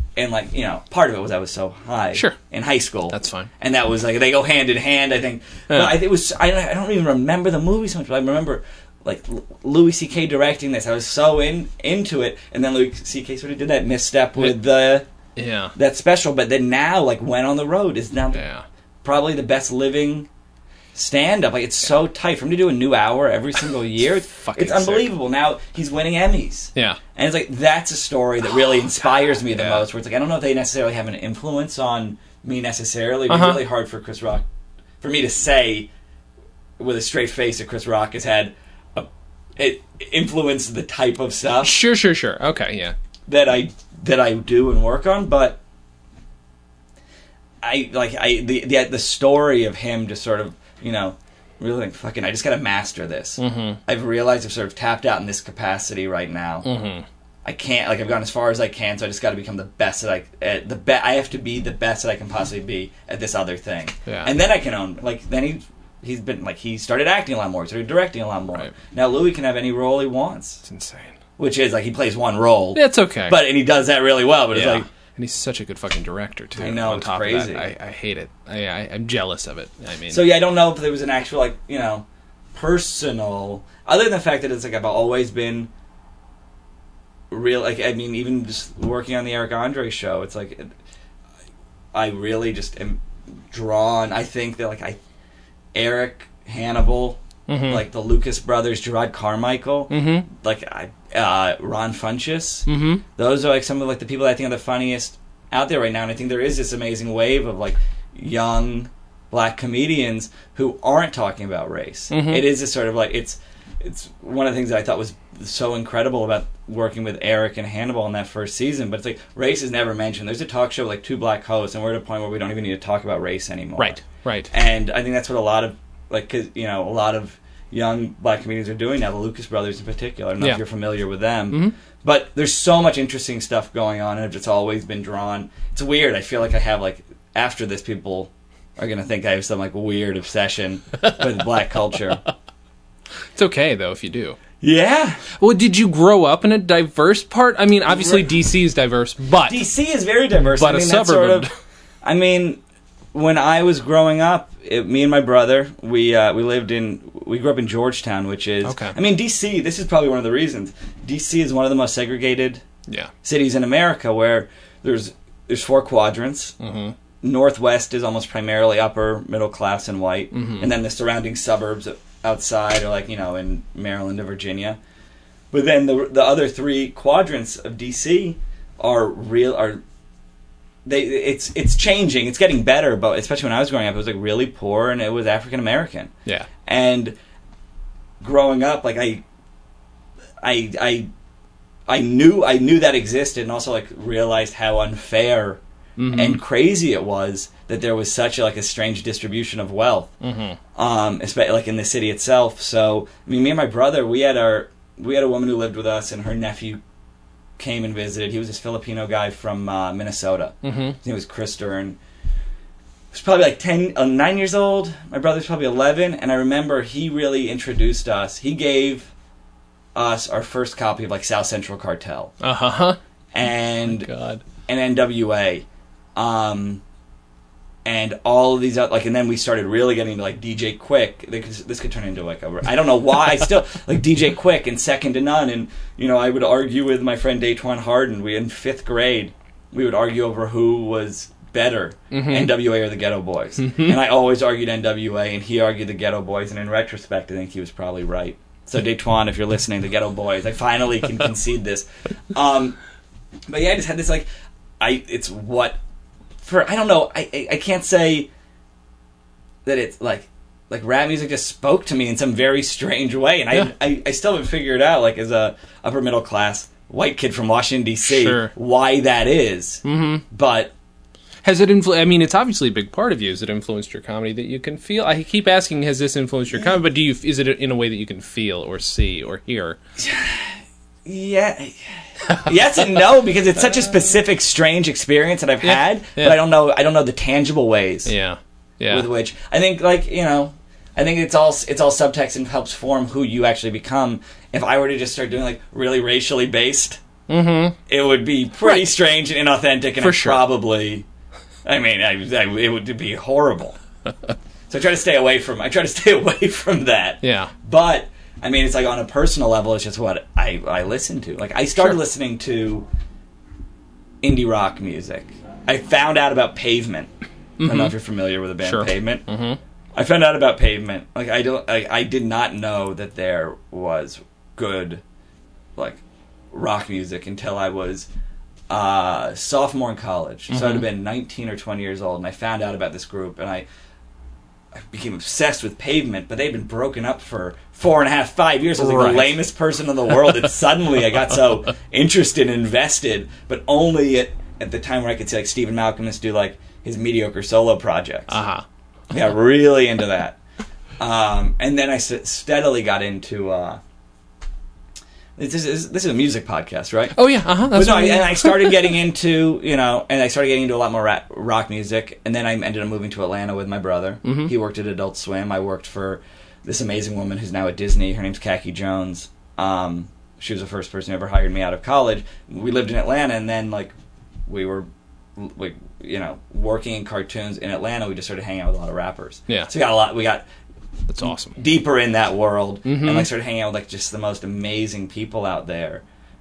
And like you know, part of it was I was so high Sure. in high school. That's fine. And that was like they go hand in hand. I think. But I, it was. I, don't- I don't even remember the movie so much, but I remember like L- Louis C.K. directing this. I was so in into it, and then Louis C.K. sort of did that misstep with the Yeah. that special. But then now, like, went on the road is now Yeah. probably the best living stand up. Like it's so tight for him to do a new hour every single year. it's, fucking it's unbelievable. Now he's winning Emmys. Yeah. And it's like that's a story that really inspires me the yeah. most. Where it's like I don't know if they necessarily have an influence on me necessarily. It'd be Uh-huh. really hard for Chris Rock for me to say with a straight face that Chris Rock has had a, it influenced the type of stuff. Sure. Sure. Sure. Okay. Yeah. that I that I do and work on, but I like I the the, the story of him just sort of you know really like fucking I just got to master this. Mm-hmm. I've realized I've sort of tapped out in this capacity right now. Mm-hmm. I can't like I've gone as far as I can, so I just got to become the best that I at the be- I have to be the best that I can possibly be at this other thing, Yeah. and then I can own like then he. He's been like he started acting a lot more, started directing a lot more. Right. Now Louis can have any role he wants It's insane. which is like he plays one role, It's okay. but and he does that really well. But it's Yeah. like and he's such a good fucking director too. I know, on it's top crazy. Of that, I, I hate it. I, I, I'm jealous of it. I mean, so yeah, I don't know if there was an actual like you know personal other than the fact that it's like I've always been real. Like I mean, even just working on the Eric Andre show, it's like it- I really just am drawn. I think that like I Eric Hannibal. Mhm. Like the Lucas brothers, Gerard Carmichael, Mhm. like I, uh, Ron Funches, Mhm. those are like some of like the people that I think are the funniest out there right now, and I think there is this amazing wave of like young black comedians who aren't talking about race. It is this sort of like it's it's one of the things that I thought was so incredible about working with Eric and Hannibal in that first season. But it's like race is never mentioned. There's a talk show with like two black hosts, and we're at a point where we don't even need to talk about race anymore. right, right. And I think that's what a lot of like 'cause, you know a lot of young black comedians are doing now. The Lucas brothers in particular. I don't know Yeah. if you're familiar with them, but there's so much interesting stuff going on, and I've just always been drawn. It's weird. I feel like I have like after this, people are gonna think I have some like weird obsession with black culture. It's okay though if you do. Yeah, Well, did you grow up in a diverse part? I mean, obviously DC is diverse, but DC is very diverse. But I a mean, that's suburban. Sort of, I mean, when I was growing up, it, me and my brother, we uh, we lived in we grew up in Georgetown, which is Okay. I mean, DC. This is probably one of the reasons. DC is one of the most segregated yeah, cities in America, where there's there's four quadrants. Mm-hmm. Northwest is almost primarily upper middle class and white, and then the surrounding suburbs outside are like you know in Maryland and Virginia. But then the the other three quadrants of DC are real are they it's it's changing. It's getting better, but especially when I was growing up, it was like really poor and it was African American. yeah, And growing up, like I I I I knew I knew that existed and also like realized how unfair and crazy it was that there was such a, like a strange distribution of wealth um, especially like in the city itself. So, I mean, me and my brother, we had our we had a woman who lived with us, and her nephew came and visited. He was this Filipino guy from uh, Minnesota. Mm-hmm. His name was Chris Stern. He was probably like 10, uh, 9 years old. My brother's probably 11. And I remember he really introduced us. He gave us our first copy of like South Central Cartel uh huh. and God, and NWA, um, and all of these out like, and then we started really getting into like DJ Quick. They could- This could turn into like a, I don't know why I still like DJ Quick and Second to None, and you know I would argue with my friend Daytwan Harden. We in fifth grade, we would argue over who was better, NWA or the Ghetto Boys, and I always argued NWA, and he argued the Ghetto Boys, and in retrospect, I think he was probably right. So Daytwan, if you're listening, the Ghetto Boys, I finally can concede this. Um, but yeah, I just had this like, I it's what for I don't know I I, I can't say that it's like like rap music just spoke to me in some very strange way, and I Yeah. I, I still haven't figured out like as a upper middle class white kid from Washington D.C. Sure. why that Mm-hmm. But has it influenced? I mean, it's obviously a big part of you. Has it influenced your comedy that you can feel? I keep asking, has this influenced your comedy? But do you? Is it in a way that you can feel or see or hear? yeah. yes and no because it's such a specific strange experience that I've had yeah. but I don't know I don't know the tangible ways Yeah, yeah. with which I think like you know I think it's all it's all subtext and helps form who you actually become. If I were to just start doing like really racially based, it would be pretty strange and inauthentic, and Mm-hmm. For I'd sure. probably I mean I, I, it would be horrible. so I try to stay away from I try to stay away from that. Yeah. but. I mean, it's like on a personal level, it's just what I, I listen to. Like, I started Sure. listening to indie rock music. I found out about Pavement. I don't know if you're familiar with the band Mm-hmm. Sure. Pavement. Mm-hmm. I found out about Pavement. Like I don't, I, I did not know that there was good, like, rock music until I was uh, sophomore in college. So I'd have been 19 or 20 years old, and I found out about this group, and I I became obsessed with Pavement, but they'd been broken up for four and a half, five years. I was like Right. the lamest person in the world. and suddenly I got so interested and invested, but only at, at the time where I could see like Stephen Malcolm just do like his mediocre solo projects. Uh huh. Yeah, really into that. Um, and then I s- steadily got into. Uh, this is this is a music podcast, right? Oh yeah. Uh huh. That's But no, what I- and I started getting into you know, and I started getting into a lot more rap, rock music, and then I ended up moving to Atlanta with my brother. Mm-hmm. He worked at Adult Swim. I worked for this amazing woman who's now at Disney. Her name's Khaki Jones. Um, she was the first person who ever hired me out of college. We lived in Atlanta, and then like we were like you know working in cartoons in Atlanta. We just started hanging out with a lot of rappers. Yeah. so we got a lot. We got That's awesome. deeper in that world and Mm-hmm. like started hanging out with like just the most amazing people out there